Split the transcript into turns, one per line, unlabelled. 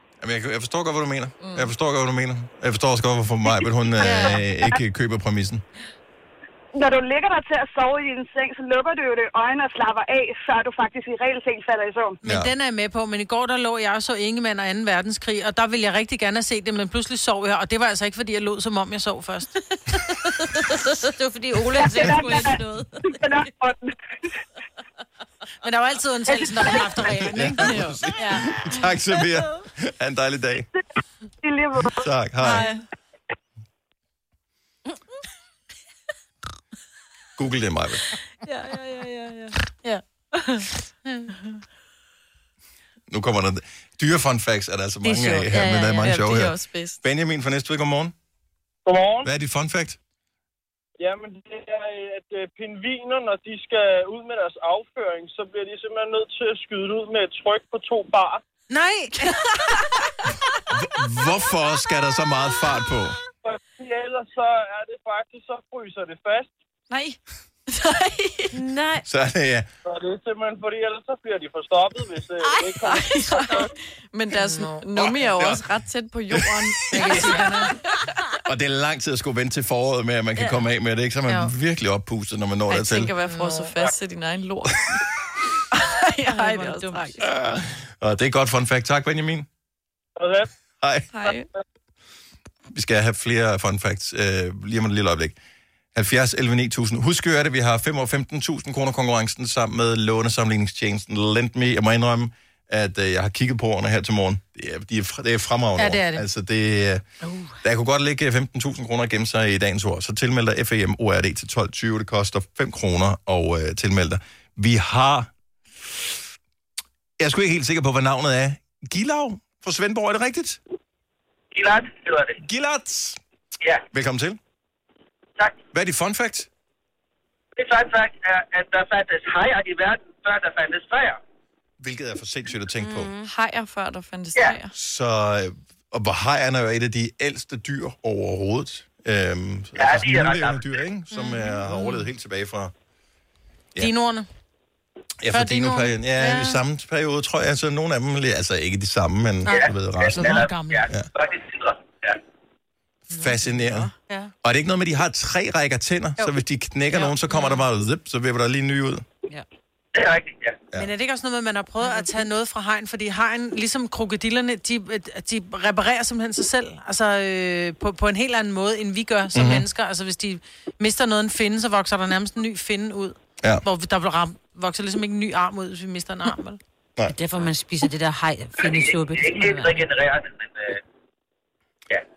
Jamen, jeg, kan- jeg forstår godt, hvad du mener. Mm. Jeg forstår godt, hvad du mener. Jeg forstår også godt, hvorfor mig, men hun øh, ikke køber præmissen.
Når du ligger dig til at sove i din seng, så lukker du jo det øjne og slapper af, før du faktisk i regelseng falder i søvn.
Men ja. den er jeg med på, men i går der lå jeg og så Ingemann og 2. verdenskrig, og der ville jeg rigtig gerne have set det, men pludselig sov jeg, og det var altså ikke, fordi jeg lå, som om jeg sov først.
det var fordi Ole altså ikke skulle ind i noget.
men der var altid undtagelsen, når man har haft reglen, ikke? Ja.
tak, Samir. Ha' en dejlig dag.
I lige måde.
Tak, hej. hej. Google det, Maja.
Ja, ja, ja, ja,
ja.
Nu kommer der... Dyre fun facts er der altså
Det er
mange
sjovt.
af her,
Ja, ja,
men der er
ja.
mange
Ja,
sjove
det er
her.
også bedst.
Benjamin fra Næstved, godmorgen.
Godmorgen.
Hvad er dit fun fact?
Jamen, det er, øh, at øh, pingviner, når de skal ud med deres afføring, så bliver de simpelthen nødt til at skyde det ud med et tryk på to bar.
Nej!
Hvorfor skal der så meget fart på?
Fordi ellers så er det faktisk, så fryser det fast.
Nej. Nej. Nej.
Så er det, ja.
Så det er simpelthen fordi, ellers så bliver de forstoppet, hvis øh, det ikke kommer.
Men deres nummi er jo også ret tæt på jorden. Jeg kan sige, den er-
Og det er lang tid at skulle vente til foråret med, at man kan
Ja.
komme af med det, ikke? Så er man
Ja.
virkelig oppustet, når man når
Ej,
dertil.
tænk at være frosset fast til din egen lort. Ej, ej, det er også tragisk.
Og det er et godt fun fact. Tak, Benjamin. Hej.
Hej.
Vi skal have flere fun facts øh, lige om et lille øjeblik. 70 11 9000. Husk at gøre det, vi har 5 og 15.000 kroner konkurrencen sammen med lånesamligningstjenesten LendMe. Jeg må indrømme, at øh, jeg har kigget på ordene her til morgen. Det er, de er, fre- det er fremragende
Ja, det er
ord.
det.
Altså, det, øh, uh. Der kunne godt ligge 15.000 kroner at gemme sig i dagens ord. Så tilmeld dig E FAM ORD til 12.20. Det koster 5 kroner at øh, tilmelde dig. Vi har... Jeg er sgu ikke helt sikker på, hvad navnet er. Gilav fra Svendborg, er det rigtigt?
Gilad, det var det.
Gilad!
Ja.
Velkommen til.
Tak.
Hvad er dit fun fact?
Det fun fact er, at der fandtes hajer i verden, før der fandtes træer.
Hvilket er for sindssygt at tænke mm. på.
Hajer før, der fandtes ja.
Så, øh, og hvor hajerne er jo et af de ældste dyr overhovedet. Øhm, ja, altså,
de er ret
mulelevende
gamle.
dyr, ikke? Som mm. er, har overlevet helt tilbage fra... Ja.
Dinoerne.
Ja,
Før
fra
dinoen.
dinoperioden. Ja, ja, i samme periode, tror jeg. Altså, nogle af dem, altså ikke de samme, men
Nej.
du
Ja,
ved, resten.
de er meget gamle.
Ja, Fascinerende.
Ja.
Og er det ikke noget med, at de har tre rækker tænder, så hvis de knækker nogen, så kommer der bare zip, så vipper der lige en ny ud.
Det er rigtigt, ja.
Ja. Men er det ikke også noget med, at man har prøvet at tage noget fra hegn? Fordi hegn, ligesom krokodillerne, de, de reparerer simpelthen sig selv. Altså øh, på, på en helt anden måde, end vi gør som
Mhm.
mm-hmm. mennesker. Altså hvis de mister noget en finde, så vokser der nærmest en ny finde ud.
Ja.
Hvor der vil ram, vokser ligesom ikke en ny arm ud, hvis vi mister en arm, vel?
Nej.
Derfor man spiser det der hej findesuppe. Det
Ikke helt regenererende, men... Øh,